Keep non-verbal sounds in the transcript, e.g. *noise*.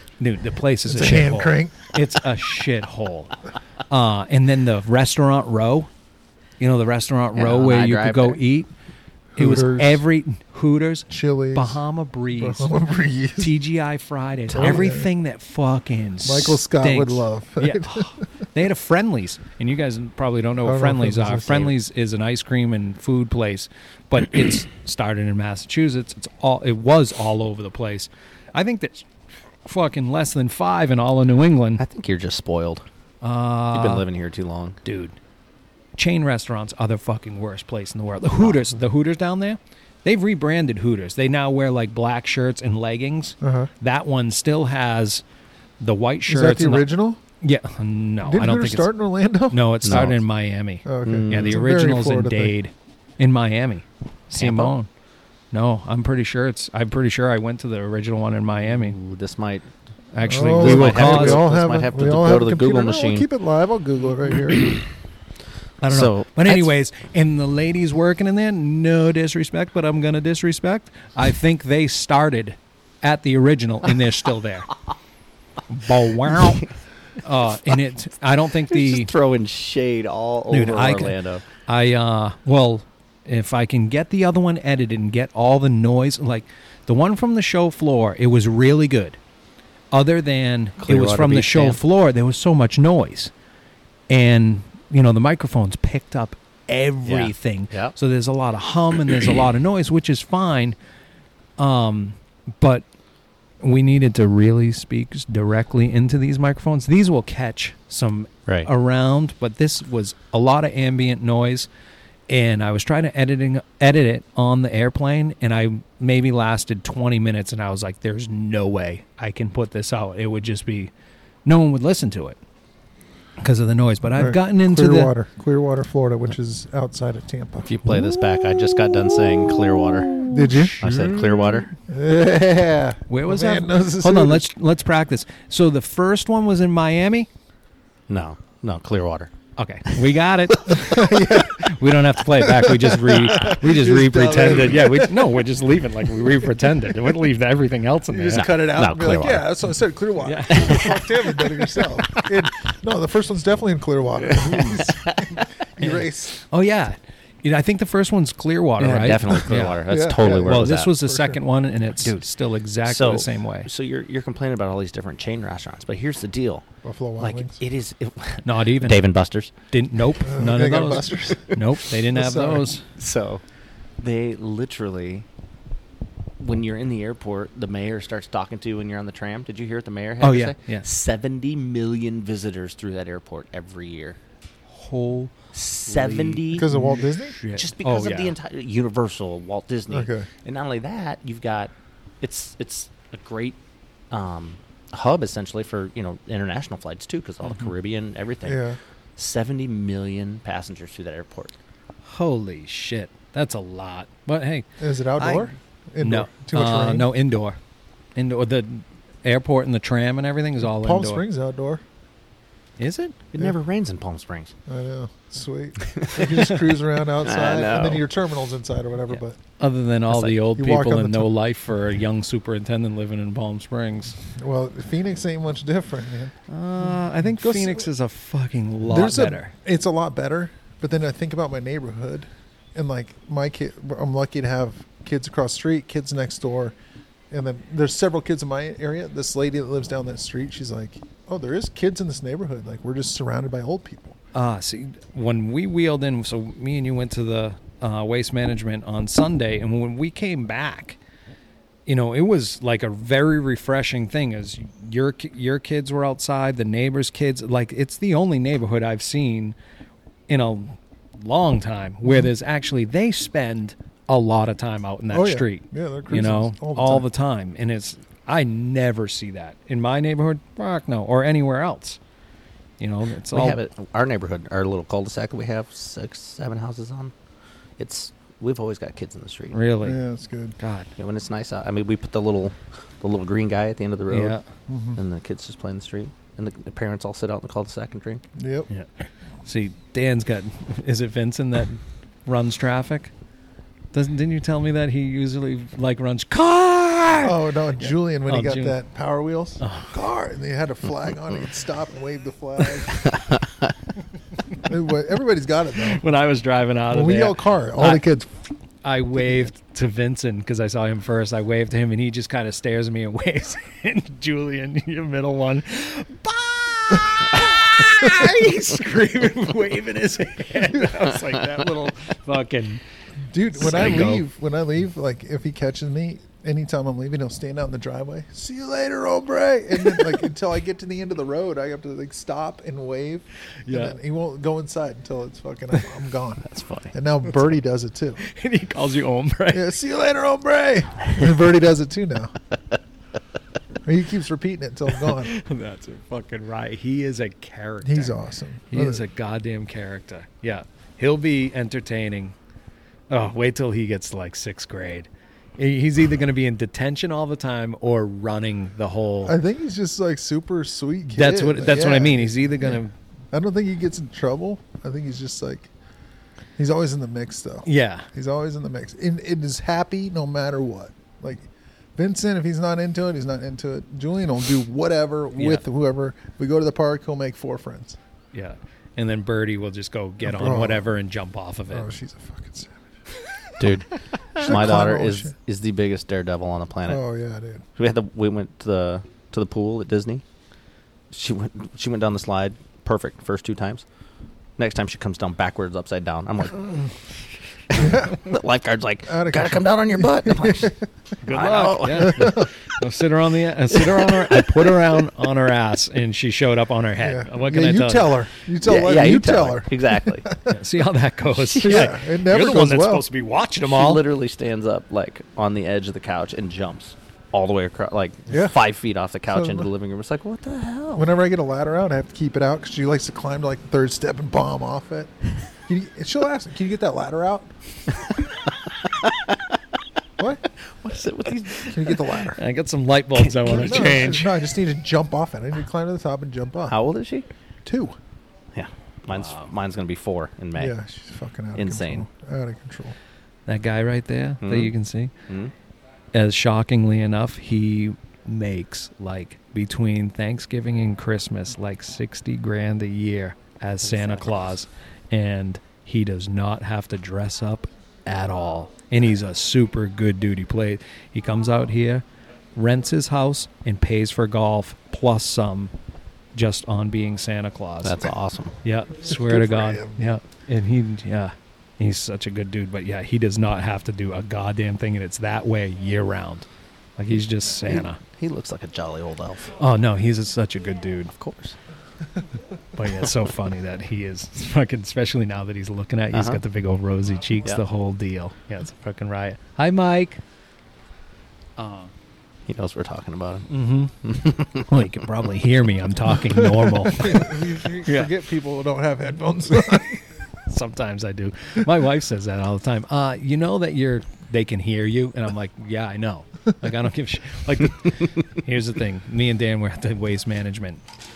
Dude, the place is It's a a hand shithole. crank. It's a shithole. Uh, and then the restaurant row, you know, the restaurant Yeah, row on where I you could Drive go there. eat. It was Hooters. every Hooters, Chili's, Bahama Breeze, Bahama Breeze. TGI Fridays, Oh, yeah. everything that fucking Michael Scott would stinks. love. *laughs* *laughs* yeah, they had a Friendlies, and you guys probably don't know what I don't know if Friendlies it was are. the same. Friendlies is an ice cream and food place, *clears throat* but it's started in Massachusetts. It's all it was all over the place. I think that fucking less than five in all of New England. I think you're just spoiled. Uh, You've been living here too long. dude. Chain restaurants are the fucking worst place in the world. The Hooters, the Hooters down there, they've rebranded Hooters. They now wear like black shirts and leggings. Uh huh. That one still has the white Is shirts. that the and original? yeah, uh, no, Didn't Oh, I don't Hooters think start in Orlando? it's. No, it started No. in Miami. Oh, *laughs* okay. Mm. yeah, the It's a very original's in Florida thing. Dade, in Miami. Tampa? Simone. No, I'm pretty sure it's. I'm pretty sure I went to the original one in Miami. Ooh, this might. Actually, Oh, we this will might have to cause. We all this have might a- have to we go all to have a the computer. Google No, we'll machine. keep it live. I'll Google it right here. I don't So, know. But that's- anyways, and the ladies working in there, no disrespect, but I'm gonna disrespect. I think they started at the original and they're still *laughs* there. Bow wow. Uh, and it, I don't think the just throwing shade all Dude, over I can- Orlando. I uh well, if I can get the other one edited and get all the noise like the one from the show floor, it was really good. Other than it was Clearwater from the Beach show Dam. floor, there was so much noise. And you know, the microphones picked up everything. Yep. So there's a lot of hum and there's a lot of noise, which is fine. Um but we needed to really speak directly into these microphones. These will catch some right. around, but this was a lot of ambient noise. And I was trying to editing edit it on the airplane, and I maybe lasted 20 minutes, and I was like, "There's no way I can put this out. It would just be, no one would listen to it because of the noise." But *clears throat* I've Right. gotten into the Clearwater, Clearwater, Florida, which is outside of Tampa. If you play this back, I just got done saying Clearwater. Did you? I said Clearwater. Yeah. Where was My that? man knows his Hold on, Hooters. let's let's practice. So the first one was in Miami. No, no, Clearwater. Okay, we got it. *laughs* We don't have to play it back. We just re we just, Just re tell pretended. Yeah, we no, we're just leaving like we re pretended. We leave everything else in You there. just cut it out No, and be like, Clearwater. yeah, that's what I said, Clearwater. *laughs* Fuck them and done it yourself. It- no, the first one's definitely *laughs* in Clearwater. *laughs* Erase. Oh yeah, You know, I think the first one's Clearwater, Yeah, right? Definitely Yeah. Clearwater. That's Yeah. Yeah. totally where it Well, was this at. was the For sure. second one, and it's Dude. still exactly the same way. So you're you're complaining about all these different chain restaurants, but here's the deal. Buffalo Wild like Wings. it is *laughs* it, Not even Dave and Buster's. Didn't. Nope. None They of got those. Buster's. *laughs* Nope. They didn't have Sorry. those. So they literally when you're in the airport, the mayor starts talking to you when you're on the tram. Did you hear what the mayor had Oh, to yeah, say? yeah. 70 million visitors through that airport every year. Whole 70 Because of Walt Disney? shit. just because Oh, of the yeah. entire Universal, Walt Disney. Okay. And not only that, you've got it's it's a great um, hub essentially for you know international flights too, because all Mhm. the Caribbean, everything. Mm-hmm. Yeah. Seventy million passengers through that airport. Holy shit. That's a lot. But hey, Is it outdoor? Indoor? no, Too much uh, rain? no indoor, indoor. The airport and the tram and everything is all Palm indoor. Springs outdoor. Is it? It Yeah. never rains in Palm Springs. I know. *laughs* Sweet. you can just cruise around outside and then know. your terminal's inside or whatever, but Other than all It's like the old you walk people on and the no top. life for a young superintendent living in Palm Springs. well, Phoenix ain't much different, man. Uh, I think Go see Phoenix what- is a fucking lot There's better. A, it's a lot better. But then I think about my neighborhood, and like my kid, I'm lucky to have kids across the street, kids next door, and then there's several kids in my area. This lady that lives down that street, she's like, "Oh, there is kids in this neighborhood. Like we're just surrounded by old people." Ah, see, when we wheeled in, so me and you went to the uh, waste management on Sunday, and when we came back, you know, it was like a very refreshing thing. As your ki- your kids were outside, the neighbors' kids, like it's the only neighborhood I've seen in a long time where there's actually they spend a lot of time out in that Oh, yeah. street. Yeah, they're you cruising know, all the all time. the time, and it's I never see that in my neighborhood, fuck no, or anywhere else. You know, it's We all have it. Our neighborhood, our little cul-de-sac that we have six, seven houses on. It's we've always got kids in the street. really. yeah, it's good. God. And when it's nice out, I mean, we put the little the little green guy at the end of the road, Yeah. hmm and the kids just play in the street, and the, the parents all sit out in the cul-de-sac and drink. Yep. Yeah. See, Dan's got. *laughs* Is it Vincent that runs traffic? Doesn't didn't you tell me that he usually like runs car? Oh no, Julian when Oh, he got June. that Power Wheels car, and they had a flag on it, he'd stop and wave *laughs* the flag. Everybody's got it though. When I was driving out When of we there, yell car, all I- the kids I waved to Vincent because I saw him first. I waved to him, and he just kind of stares at me and *laughs* waves. and Julian, your middle one, bye! *laughs* He's screaming, *laughs* waving his hand. I was like that little fucking. Dude, when I Psycho. leave, when I leave, like if he catches me, anytime I'm leaving, he'll stand out in the driveway. See you later, hombre. And then, *laughs* like until I get to the end of the road, I have to like stop and wave. Yeah. And then he won't go inside until it's fucking. I'm, *laughs* I'm gone. That's funny. And now Birdie does it too. and he calls you hombre. Yeah. See you later, *laughs* hombre. And Birdie does it *laughs* too now. he keeps repeating it until I'm gone. *laughs* That's a fucking right. He is a character. He's awesome. He is a goddamn character. Yeah. He'll be entertaining. Oh, wait till he gets to like sixth grade. He- He's either going to be in detention all the time or running the whole. I think he's just like super sweet kid. That's what. Like, That's what I yeah. mean. He's either going to. I don't think he gets in trouble. I think he's just like he's always in the mix though. Yeah. He's always in the mix. And it is happy no matter what. Like Vincent, if he's not into it, he's not into it. Julian will do whatever Yeah. with whoever. We go to the park, he'll make four friends. Yeah. And then Birdie will just go get on Bro. whatever and jump off of it. Oh, she's a fucking savage. *laughs* dude. my daughter Clown is shit. is the biggest daredevil on the planet. Oh yeah, dude. We had the we went to the to the pool at Disney. She went she went down the slide perfect first two times. Next time she comes down backwards upside down. I'm like *laughs* the lifeguard's like *laughs* Out of control." gotta come down on your butt. I'm *laughs* like, Good I luck. know. Yeah. No, sit her on the. Uh, sit her on her. I put her on on her ass, and she showed up on her head. Yeah. What can Yeah, I you tell tell her. You tell yeah, her. yeah, you, tell her. *laughs* exactly. Yeah, See how that goes. Yeah, it never You're the one goes that's well. supposed to be watching them she all. literally stands up like on the edge of the couch and jumps all the way across, like Yeah. five feet off the couch So- into the living room. It's like what the hell? Whenever I get a ladder out, I have to keep it out because she likes to climb to like the third step and bomb *laughs* off it. Can you, and she'll ask, "Can you get that ladder out?" what? What is it with these? Can you get the ladder? I got some light bulbs I want to No, change. No, I just need to jump off it. I need to climb to the top and jump off. How old is she? Two. Yeah, mine's Um, mine's gonna be four in May. Yeah, she's fucking out of Insane. control. Out of *laughs* control. That guy right there that Mhm. you can see, Mhm. as shockingly enough, he makes like between Thanksgiving and Christmas like 60 grand a year as Santa Claus. And he does not have to dress up at all. And he's a super good dude. He play. He comes out here, rents his house, and pays for golf plus some just on being Santa Claus. That's awesome. Yeah, swear to for God. him. Yeah, and he, yeah, he's such a good dude. But yeah, he does not have to do a goddamn thing, and it's that way year round. Like he's just Santa. He looks like a jolly old elf. Oh no, he's a, such a good dude. Of course. But yeah, it's so funny that he is fucking. Especially now that he's looking at you, he's Uh-huh. got the big old rosy cheeks, Yeah. the whole deal. Yeah, it's a fucking riot. Hi, Mike. Uh, He knows we're talking about him. mm-hmm. well, you can probably hear me. I'm talking normal. You f- Yeah. Forget people who don't have headphones. *laughs* Sometimes I do. My wife says that all the time. Uh, you know that you're they can hear you, and I'm like, yeah, I know. Like I don't give a shit. Like, the, *laughs* here's the thing: me and Dan were at the waste management.